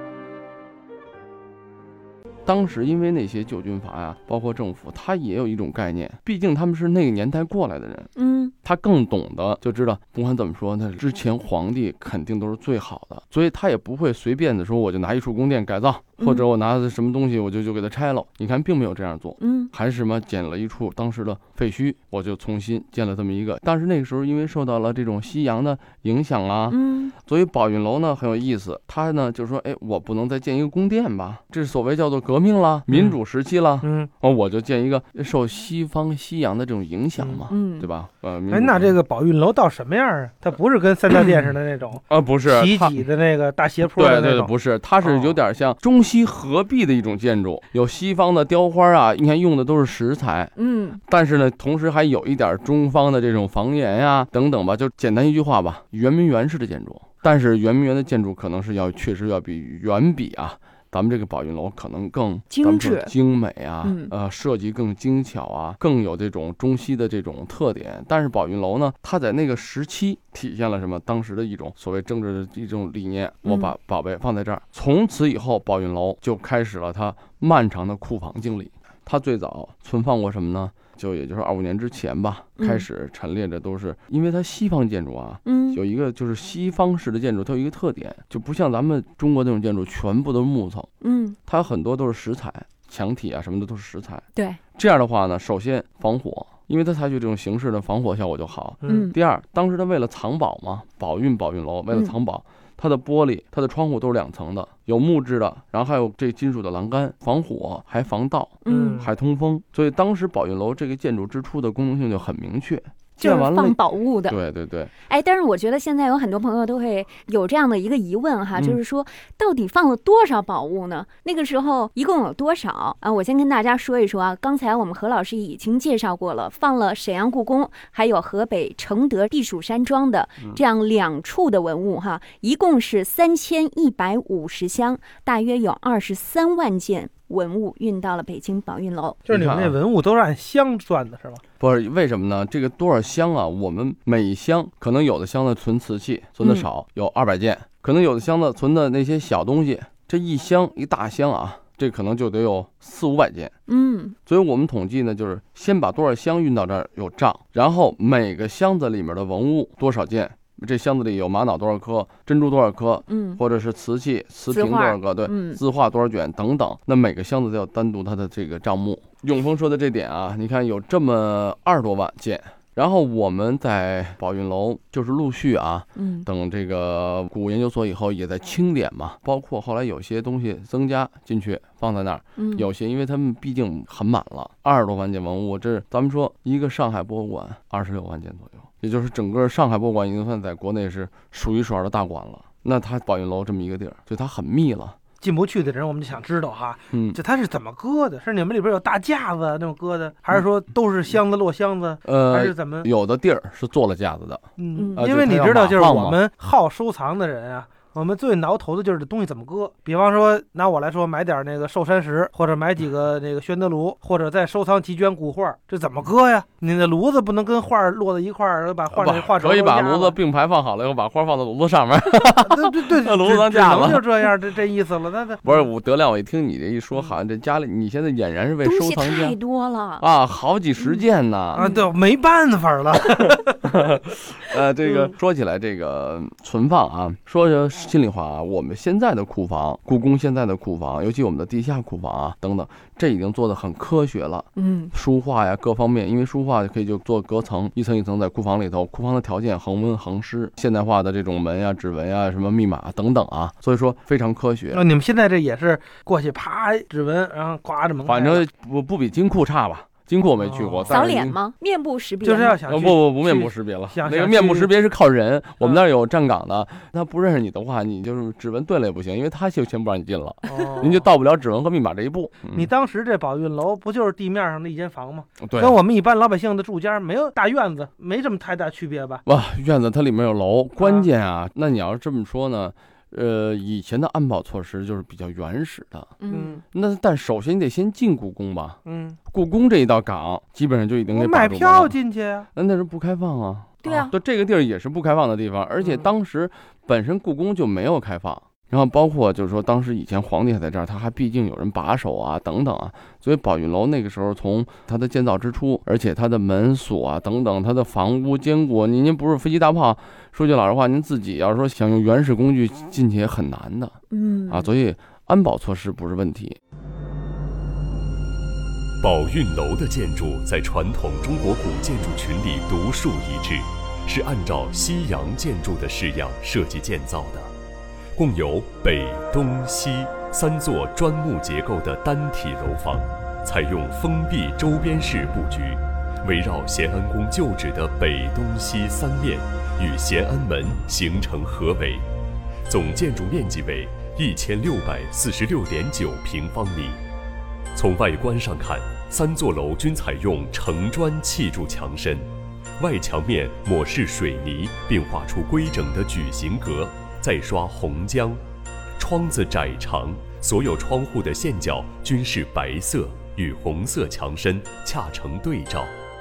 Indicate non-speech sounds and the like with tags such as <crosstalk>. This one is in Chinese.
当时因为那些旧军阀呀、包括政府，他也有一种概念，毕竟他们是那个年代过来的人，嗯他更懂得就知道，不管怎么说，那之前皇帝肯定都是最好的，所以他也不会随便的说我就拿一处宫殿改造，嗯或者我拿什么东西我就就给它拆了。你看，并没有这样做。嗯还是什么捡了一处当时的废墟，我就重新建了这么一个。但是那个时候，因为受到了这种西洋的影响啊，嗯所以宝运楼呢很有意思，它呢就说，哎，我不能再建一个宫殿吧？这所谓叫做革命啦，民主时期 <laughs> 啦，嗯，哦，我就建一个受西方西洋的这种影响嘛，嗯对吧？呃，民哎，主那时这个宝运楼到什么样啊？它不是跟三家店似的那种啊 <clears throat> 不是起它脊的那个大斜坡对的对那对，种，哦不是，它是有点像中西合璧的一种建筑，有西方的雕花啊，你看用的都是石材，嗯但是呢，同时还有一点中方的这种房檐呀、等等吧，就简单一句话吧，圆明园式的建筑。但是圆明园的建筑可能是要确实要比远比啊，咱们这个宝运楼可能更精咱们说致精美啊，嗯呃，设计更精巧啊，更有这种中西的这种特点。但是宝运楼呢，它在那个时期体现了什么？当时的一种所谓政治的一种理念，我嗯把宝贝放在这儿。从此以后，宝运楼就开始了它漫长的库房经历。它最早存放过什么呢？就也就是二五年之前吧，嗯开始陈列的都是，因为它西方建筑啊，嗯有一个就是西方式的建筑，它有一个特点，就不像咱们中国这种建筑全部都是木头，嗯，它很多都是石材，墙体啊什么的都是石材。对，这样的话呢，首先防火，因为它采取这种形式的防火效果就好。嗯第二，当时它为了藏宝嘛，宝运宝运楼为了藏宝，它的玻璃、它的窗户都是两层的，有木质的，然后还有这金属的栏杆，防火还防盗，嗯，还通风。所以当时宝运楼这个建筑之初的功能性就很明确。就建是完了放，宝物的。对对对，哎，但是我觉得现在有很多朋友都会有这样的一个疑问哈，嗯就是说到底放了多少宝物呢？那个时候一共有多少啊？我先跟大家说一说啊，刚才我们何老师已经介绍过了，放了沈阳故宫，还有河北承德避暑山庄的嗯这样两处的文物哈，一共是三千一百五十箱，大约有二十三万件文物运到了北京宝运楼。就是你们你看那啊文物都是按箱算的是吧？不是为什么呢？这个多少箱啊？我们每一箱可能有的箱子存瓷器，嗯存的少，有二百件；可能有的箱子存的那些小东西，这一箱一大箱啊，这可能就得有四五百件。嗯所以我们统计呢，就是先把多少箱运到这儿有账，然后每个箱子里面的文物多少件，这箱子里有玛瑙多少颗，珍珠多少颗，嗯或者是瓷器、瓷字瓶画多少个，对，嗯字画多少卷等等，那每个箱子都要单独它的这个账目。永丰说的这点啊，你看有这么二十多万件，然后我们在宝运楼就是陆续啊，嗯等这个古物研究所以后也在清点嘛，包括后来有些东西增加进去放在那儿，嗯，有些因为他们毕竟很满了，二十多万件文物，这是咱们说一个上海博物馆二十六万件左右，也就是整个上海博物馆已经算在国内是数一数二的大馆了。那它宝运楼这么一个地儿，就它很密了。进不去的人，我们就想知道哈，嗯，就它是怎么搁的？是你们里边有大架子那种搁的，还是说都是箱子摞箱子，还嗯是呃，怎么？有的地儿是做了架子的，嗯呃，因为啊就你它要知道，就是码放嘛我们好收藏的人啊，我们最挠头的就是这东西怎么搁。比方说，拿我来说，买点那个寿山石，或者买几个那个宣德炉，或者再收藏几卷古画，这怎么搁呀？你的炉子不能跟画儿摞在一块儿，把画儿那啊不画轴可以都把压炉子了并排放好了，以后把花放到炉子上面。对对 <laughs> 对，那炉只子只架了能就这样，这这意思了。那那不是，我德亮，我一听你这一说，好像这家里你现在俨然是位东收西藏太家多了。啊，好几十件呢。啊，对，没办法了。 <laughs> 呃，这个嗯说起来，这个存放啊，说着心里话啊，我们现在的库房，故宫现在的库房，尤其我们的地下库房啊等等，这已经做得很科学了。嗯书画呀，各方面，因为书画可以就做隔层，一层一层在库房里头，库房的条件恒温恒湿，现代化的这种门呀、指纹呀、什么密码等等啊，所以说非常科学。那你们现在这也是过去啪指纹，然后咵这门开了，反正不不比金库差吧。金库我没去过，哦但扫是脸您？吗？面部识别就是要吗呃想不去不不，面部去识别了。想那个想面部去识别是靠人，我们嗯那儿有站岗的，他不认识你的话，你就是指纹对了也不行，因为他就先不让你进了，哦您就到不了指纹和密码这一步。嗯你当时这宝运楼不就是地面上的一间房吗？对跟我们一般老百姓的住家没有大院子，没什么太大区别吧？哇，院子它里面有楼，关键啊，那你要是这么说呢，呃，以前的安保措施就是比较原始的。嗯，那但首先你得先进故宫吧，嗯，故宫这一道岗基本上就已经我给买把住门票了。进去呀、那那时候不开放啊，对啊，就这个地儿也是不开放的地方，而且嗯当时本身故宫就没有开放。然后包括就是说，当时以前皇帝还在这儿，他还毕竟有人把守啊，等等啊，所以宝云楼那个时候从它的建造之初，而且它的门锁啊等等，它的房屋坚固，您您不是飞机大炮，说句老实话，您自己要是说想用原始工具进去也很难的嗯啊，所以安保措施不是问题。宝运楼的建筑在传统中国古建筑群里独树一帜，是按照西洋建筑的式样设计建造的，共有北、东、西三座砖木结构的单体楼房，采用封闭周边式布局，围绕咸安宫旧址的北、东、西三面与咸安门形成合围，总建筑面积为一千六百四十六点九平方米。从外观上看，三座楼均采用承砖砌筑墙身，外墙面抹饰水泥，并画出规整的矩形格，再刷红浆。窗子窄长，所有窗户的线角均是白色，与红色墙身恰成对照。